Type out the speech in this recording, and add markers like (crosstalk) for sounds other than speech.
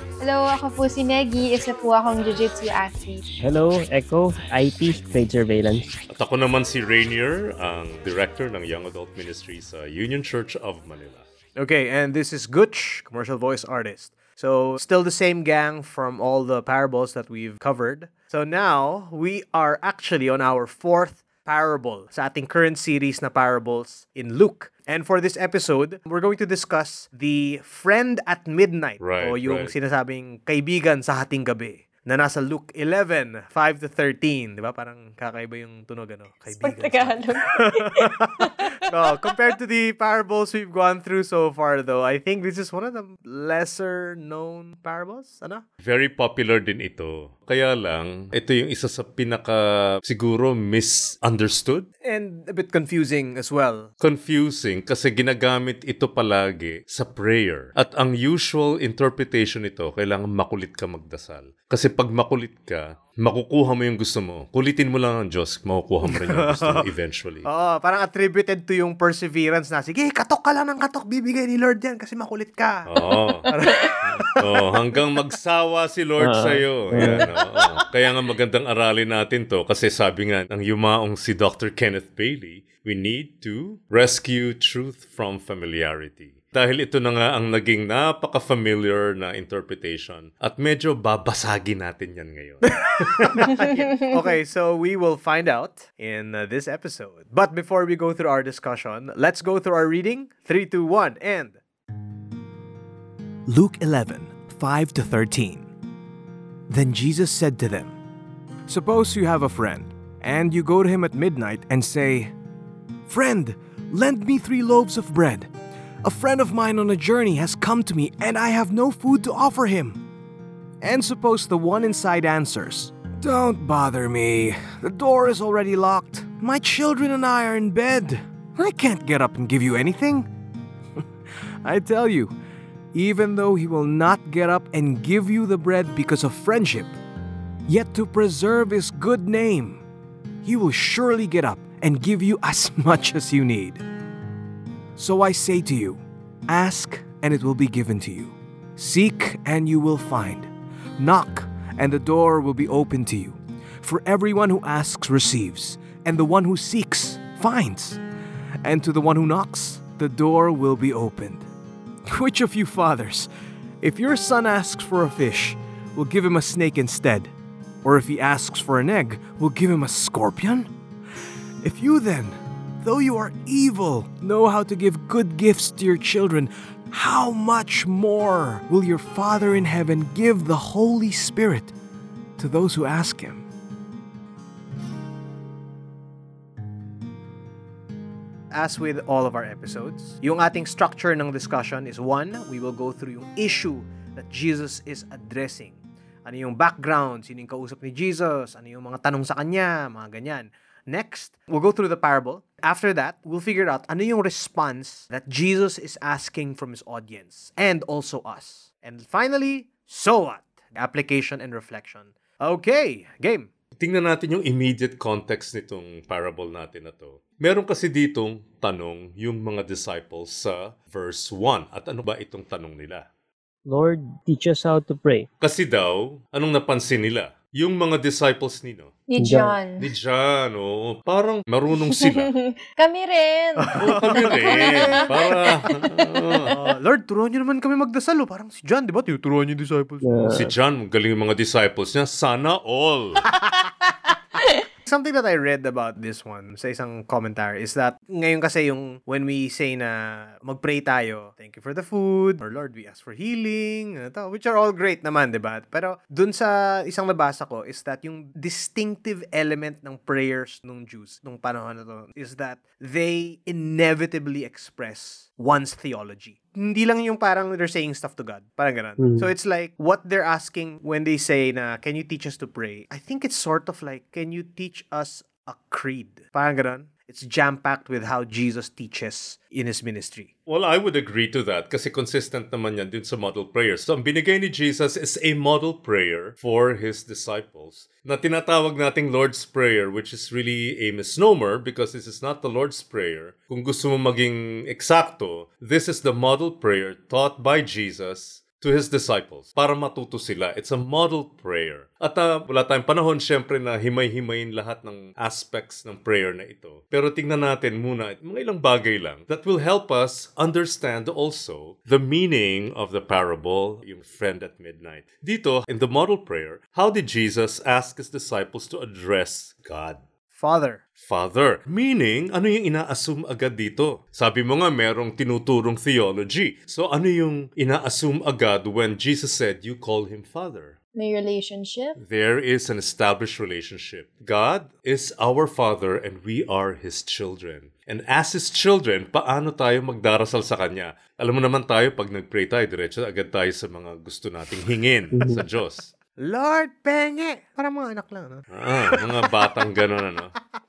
Hello, ako po si Negi. Isa po akong Jiu-Jitsu athlete. Hello, Echo, IT, Trade Surveillance. At ako naman si Rainier, ang Director ng Young Adult Ministry sa Union Church of Manila. Okay, and this is Gutch, commercial voice artist. So, still the same gang from all the parables that we've covered. So now, we are actually on our fourth parable sa ating current series na parables in Luke. And for this episode, we're going to discuss the friend at midnight Right, o yung right. sinasabing kaibigan sa hating gabi na nasa Luke 11, 5 to 13. Di ba? Parang kakaiba yung tunog, ano? Kaibigan. sa Tagalog. (laughs) (laughs) no, compared to the parables we've gone through so far, though, I think this is one of the lesser known parables. Ano? Very popular din ito. Kaya lang, ito yung isa sa pinaka siguro misunderstood. And a bit confusing as well. Confusing kasi ginagamit ito palagi sa prayer. At ang usual interpretation nito, kailangan makulit ka magdasal. Kasi pag makulit ka, makukuha mo yung gusto mo. Kulitin mo lang ang Diyos, makukuha mo rin yung gusto mo (laughs) eventually. Oo, parang attributed to yung perseverance na, sige, katok ka lang ng katok, bibigay ni Lord yan kasi makulit ka. Oo. (laughs) oh, hanggang magsawa si Lord Ah. sa iyo. Kaya nga magandang aralin natin to kasi sabi nga ng yumaong si Dr. Kenneth Bailey, we need to rescue truth from familiarity. Dahil ito na nga ang naging napaka-familiar na interpretation at medyo babasagin natin yan ngayon. (laughs) (laughs) okay, so we will find out in uh, this episode. But before we go through our discussion, let's go through our reading. 3, 2, 1, and... Luke 11, 5 to 13. Then Jesus said to them, Suppose you have a friend, and you go to him at midnight and say, Friend, lend me three loaves of bread. A friend of mine on a journey has come to me, and I have no food to offer him. And suppose the one inside answers, Don't bother me. The door is already locked. My children and I are in bed. I can't get up and give you anything. (laughs) I tell you, even though he will not get up and give you the bread because of friendship, yet to preserve his good name, he will surely get up and give you (laughs) as much as you need. So I say to you, ask and it will be given to you. Seek and you will find. Knock and the door will be open to you. For everyone who asks receives, and the one who seeks finds. And to the one who knocks, the door will be opened. (laughs) Which of you fathers, if your son asks for a fish, will give him a snake instead? Or if he asks for an egg, will give him a scorpion? If you then, though you are evil, know how to give good gifts to your children, how much more will your Father in heaven give the Holy Spirit to those who ask him? As with all of our episodes, yung ating structure ng discussion is one, we will go through yung issue that Jesus is addressing. Ano yung background, sino yung kausap ni Jesus, ano yung mga tanong sa kanya, mga ganyan. Next, we'll go through the parable. After that, we'll figure out ano yung response that Jesus is asking from his audience and also us. And finally, so what? Application and reflection. Okay, game. Tingnan natin yung immediate context nitong parable natin na to. Meron kasi ditong tanong yung mga disciples sa verse 1. At ano ba itong tanong nila? Lord, teach us how to pray. Kasi daw, anong napansin nila? Yung mga disciples nino, Ni John. Ni John, oh, parang marunong sila. (laughs) Kami rin. (laughs) Oo, kami rin. Para, Uh, (laughs) Lord, turuan niyo naman kami magdasal. Oh. Parang si John, di ba? Tinuturuan niyo yung disciples. Uh, si John, galing yung mga disciples niya, sana all. Something that I read about this one sa isang commentary is that ngayon kasi yung when we say na mag-pray tayo, thank you for the food, or Lord, we ask for healing, ano to, which are all great naman, di ba? Pero dun sa isang nabasa ko is that yung distinctive element ng prayers nung Jews nung panahon na to is that they inevitably express one's theology. Hindi lang yung parang they're saying stuff to God. Parang ganun. Mm. So it's like what they're asking when they say na, can you teach us to pray? I think it's sort of like, can you teach us a creed? Parang ganun. It's jam-packed with how Jesus teaches in His ministry. Well, I would agree to that kasi consistent naman yan din sa model prayer. So, ang binigay ni Jesus is a model prayer for His disciples na tinatawag nating Lord's Prayer which is really a misnomer because this is not the Lord's Prayer. Kung gusto mo maging eksakto, this is the model prayer taught by Jesus to his disciples para matuto sila. It's a model prayer. At uh, wala tayong panahon syempre na himay-himayin lahat ng aspects ng prayer na ito. Pero tingnan natin muna mga ilang bagay lang that will help us understand also the meaning of the parable, yung friend at midnight. Dito, in the model prayer, how did Jesus ask his disciples to address God? Father. Father. Meaning, ano yung ina-assume agad dito? Sabi mo nga merong tinuturong theology. So ano yung ina-assume agad when Jesus said you call him Father? May relationship. There is an established relationship. God is our Father and we are His children. And as His children, paano tayo magdarasal sa Kanya? Alam mo naman tayo, pag nag-pray tayo, diretso agad tayo sa mga gusto nating hingin sa Diyos. Lord, penge! Parang mga anak lang, no? Ah, mga batang gano'n, ano?